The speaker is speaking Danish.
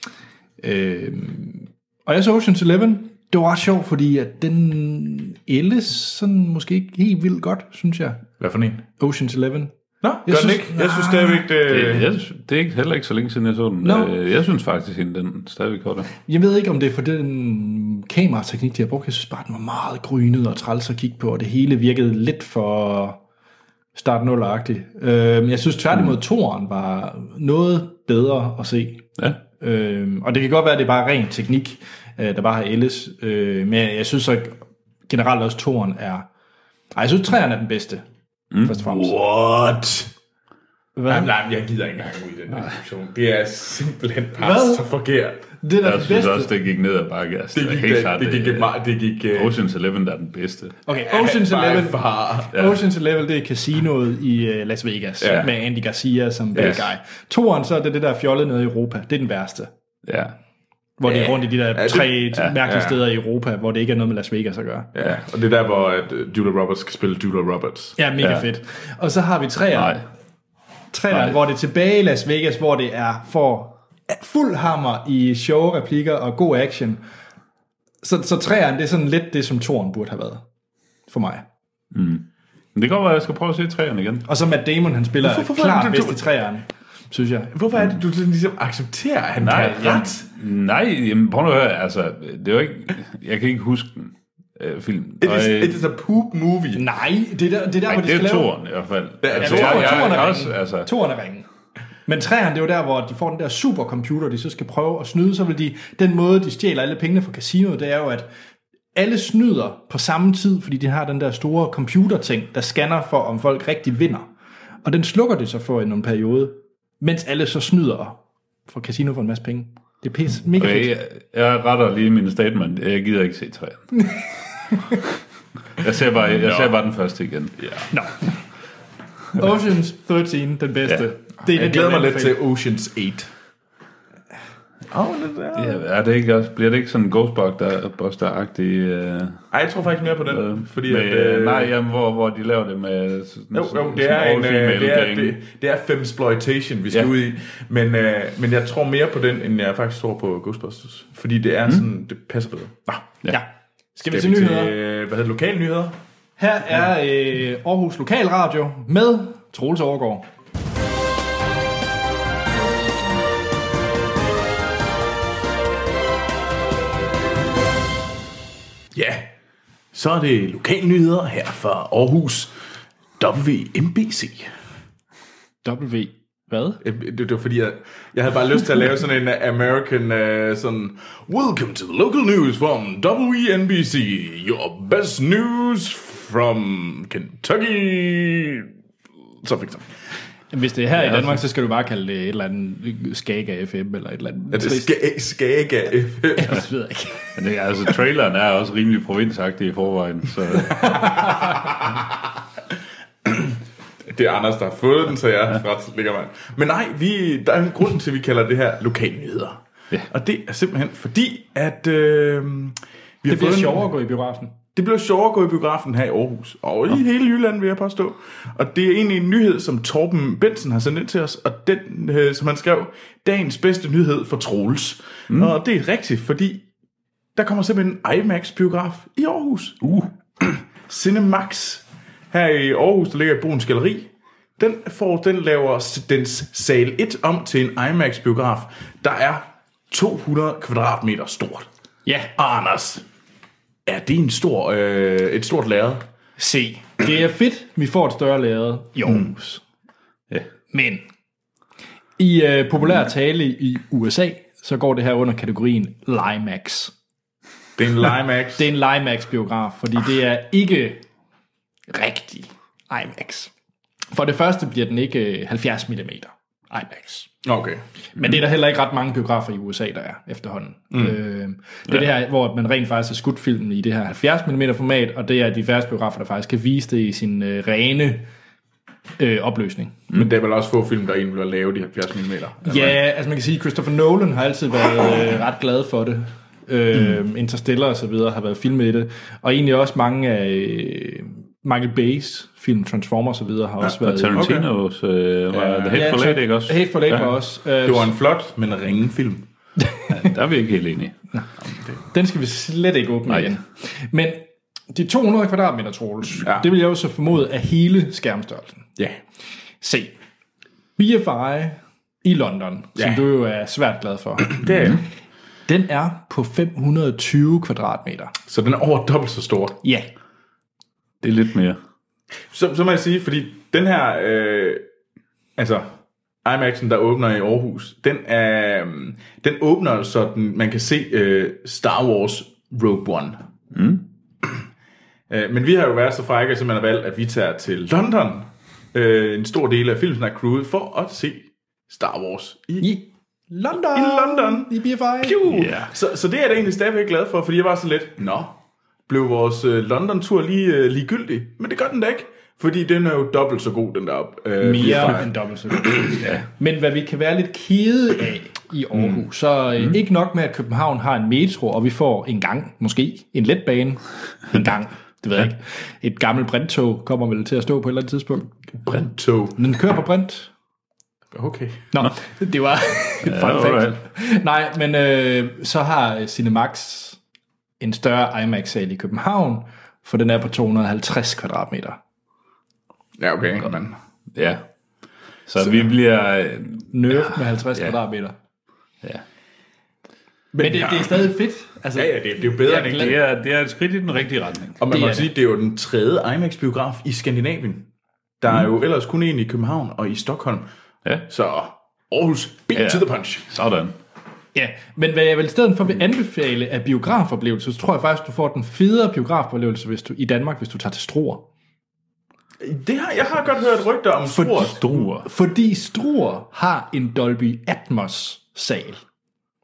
Øhm, og jeg så Oceans 11. Det var ret sjovt, fordi at den ældes sådan måske ikke helt vildt godt, synes jeg. Hvad for en? Oceans 11. Nå, jeg gør synes- synes, den ikke. Jeg synes stadigvæk, det... Øh, jeg, synes- det er ikke, heller ikke så længe siden, jeg så den. Nå. Øh, jeg synes faktisk, at den stadigvæk holder. Jeg ved ikke, om det er for den kamerateknik, de har brugt. Jeg synes bare, den var meget grynet og træls at kigge på, og det hele virkede lidt for start 0 øhm, Jeg synes tværtimod, toren var noget bedre at se. Ja. Øhm, og det kan godt være, at det er bare ren teknik, øh, der bare har ældes. Øh, men jeg, jeg synes så generelt også, at toren er... Ej, jeg synes, træerne er den bedste. Mm. Først og fremmest. What? Hvad? Jamen, nej, men jeg gider ikke engang ud i den her diskussion. Det er simpelthen Hvad? bare så forkert. det er da den Jeg synes bedste. også, det gik ned ad bakke. Altså, Det er gik, helt det, klart, det gik, øh, det, meget, det gik øh, Ocean's Eleven der er den bedste. Okay, Ocean's by Eleven. far. Ja. Ocean's Eleven, det er casinoet i øh, Las Vegas, ja. Ja. med Andy Garcia som bad Yes. guy. Toren, så er det det der fjollede nede i Europa. Det er den værste. Ja. Hvor det er Ja. rundt i de der det- tre ja, mærkelige ja. steder i Europa, hvor det ikke er noget med Las Vegas at gøre. Ja, og det er der, hvor at, øh, Julia Roberts skal spille Julia Roberts. Ja, mega ja. Ja. fedt. Og så har vi træer. Nej. Træerne, Nej. hvor det er tilbage i Las Vegas, hvor det er for fuld hammer i sjove replikker og god action. Så, så træerne, det er sådan lidt det, som toren burde have været for mig. Men det kan godt være, at jeg skal prøve at se træerne igen. Og så Matt Damon, han spiller Hvorfor- hvorfor er klart det, du- bedst i træerne, synes jeg. Hvorfor er det, du sådan ligesom accepterer, at han Nej, Nej, kan have jamen, ret? nej jamen, prøv nu at høre, altså, det er jo ikke, jeg kan ikke huske den øh, film. It is, it is a poop movie. Nej, det er der, det er der Ej, hvor de det skal er lave... toren i hvert fald. Ja, Altså, toeren- jeg- jeg- toeren er jeg ringen. også, altså, Toren er ringen. Men træerne, det er jo der, hvor de får den der supercomputer, de så skal prøve at snyde, så vil de, den måde, de stjæler alle pengene fra casinoet, det er jo, at alle snyder på samme tid, fordi de har den der store computerting, der scanner for, om folk rigtig vinder. Og den slukker det så for i en periode, mens alle så snyder for casino for en masse penge. Det er pis. Mega Okay, fedt. jeg, jeg retter lige min statement. Jeg gider ikke se træerne. jeg ser bare, jeg ser bare den første igen. Ja. Nå. Oceans 13, den bedste. Ja. Det er Jeg den, glæder mig vil lidt til anbefale. Ocean's 8. Oh, det er... Er det ikke også, bliver det ikke sådan Ghostbuster-agtig? Øh, Ej, jeg tror faktisk mere på den, øh, fordi med, at, øh, nej, jamen, hvor, hvor de laver det med... Sådan, Jo, jo, det er, en, øh, det, er, det, det er femsploitation, vi skal Ja. ja. ud i. Men, øh, men jeg tror mere på den, end jeg faktisk tror på Ghostbusters. Fordi det er mm. sådan, det passer bedre. Nå, Ja. Skal vi skal til vi nyheder? øh, hvad hedder det, lokale nyheder? Her er øh, Aarhus Lokalradio med Troels Overgaard. Ja, så er det lokale nyheder her fra Aarhus. WMBC. W. Hvad? Det, det var fordi, jeg, jeg havde bare lyst til at lave sådan en American, uh, sådan, Welcome to the local news from E WNBC, your best news from Kentucky. Så fik jeg Hvis det er her i Danmark, så skal du bare kalde det et eller andet Skaga FM eller et eller andet. Er det ska- Skaga FM? Jeg ved jeg ikke. Men det, er- altså, traileren er også rimelig provinsagtig i forvejen, så Det er Anders, der har fået den, så jeg ret ligger mig. Men nej, vi, der er en grund til, at vi kalder det her lokalnyheder. Ja. Og det er simpelthen fordi, at øh, vi Det bliver sjovere at gå i biografen. Det blev sjovere at gå i biografen her i Aarhus, og i hele Jylland, vil jeg påstå. Og det er egentlig en nyhed, som Torben Bensen har sendt ind til os, og den, øh, som han skrev, dagens bedste nyhed for Troels. Mm. Og det er rigtigt, fordi der kommer simpelthen en IMAX-biograf i Aarhus. Uh. Cinemax her i Aarhus, der ligger i Bruns Galeri. Den, får, den laver s- dens sal 1 om til en IMAX-biograf, der er 200 kvadratmeter stort. Ja, Anders, er det en stor, øh, et stort lærred? Mm. se. Det er fedt, vi får et større lærred i Aarhus. ja. Men i øh, populær tale i USA, så går det her under kategorien Limax. Det er en Limax. Det er en Limax-biograf, fordi det er ikke rigtig IMAX. For det første bliver den ikke øh, 70 mm IMAX. Okay. Men det er der heller ikke ret mange biografer i USA, der er efterhånden. Mm. Øh, det er ja. det her, hvor man rent faktisk har skudt filmen i det her 70mm format, og det er de færreste biografer, der faktisk kan vise det i sin øh, rene øh, opløsning. Men der er vel også få film, der egentlig bliver lavet i 70 mm. Ja, altså man kan sige, Christopher Nolan har altid været øh, ret glad for det. Øh, mm. Interstellar og så videre har været filmet i det. Og egentlig også mange af øh, Michael Bay's film, Transformers og så videre, har ja, også Og været... Tarantinos øh, var The Hateful Eight, ikke også? Hateful Eight var også. Øh, Det var en flot, men ringe film. Der er vi ikke helt enige. Den skal vi slet ikke åbne Nej. igen. Men de 200 kvadratmeter, Troels, ja. Ja. det vil jeg jo så formode er hele skærmstørrelsen. Ja. Se, BFI i London, ja. Ja. som du jo er svært glad for, Det er den er på 520 kvadratmeter. Så den er over dobbelt så stor. Ja. Det er lidt mere. Så, så må jeg sige, fordi den her, øh, altså IMAX'en, der åbner i Aarhus, den, er, øhm, den åbner, så den, man kan se øh, Star Wars Rogue One. Mm. Øh, men vi har jo været så frække, at man har valgt, at vi tager til London, øh, en stor del af filmsnak crewet, for at se Star Wars i I London! I London. I BFI! Piu! Ja. Så, så det er jeg da egentlig stadigvæk glad for, fordi jeg var så lidt, nå, blev vores øh, London-tur lige øh, ligegyldig? Men det gør den da ikke, fordi den er jo dobbelt så god, den der op. Øh, Mere Bifire. end dobbelt så godt. ja. Men hvad vi kan være lidt kede af i Aarhus, mm. så øh, mm. ikke nok med, at København har en metro, og vi får en gang, måske en letbane, en gang, det ved jeg ikke. Et gammelt brinttog kommer vel til at stå på et eller andet tidspunkt. Brintog. Men den kører på brint. Okay. Nå, det var et fun fact. alright. Nej, men øh, så har øh, Cinemax en større IMAX-sal i København, for den er på 250 kvadratmeter. Ja, okay. Men, Ja. Så, så vi bliver... øh, Nerf med 50 ja. kvadratmeter. Ja. Men det, det er stadig fedt. Altså, Ja, ja, det, det er jo bedre Jeg end er ikke glad. det. Det er, det er et skridt i den rigtige retning. Og man Det må er sige, det er jo den tredje IMAX-biograf i Skandinavien. Der Mm. er jo ellers kun en i København og i Stockholm. Ja. Så Aarhus, beat Ja. to the punch. Sådan. Ja, men hvad jeg vil i stedet for vil anbefale af biografoplevelser, så tror jeg faktisk, du får den federe biografoplevelse hvis du, i Danmark, hvis du tager til Struer. Det har, jeg har godt hørt rygter om stort. Struer. Fordi Struer har en Dolby Atmos-sal.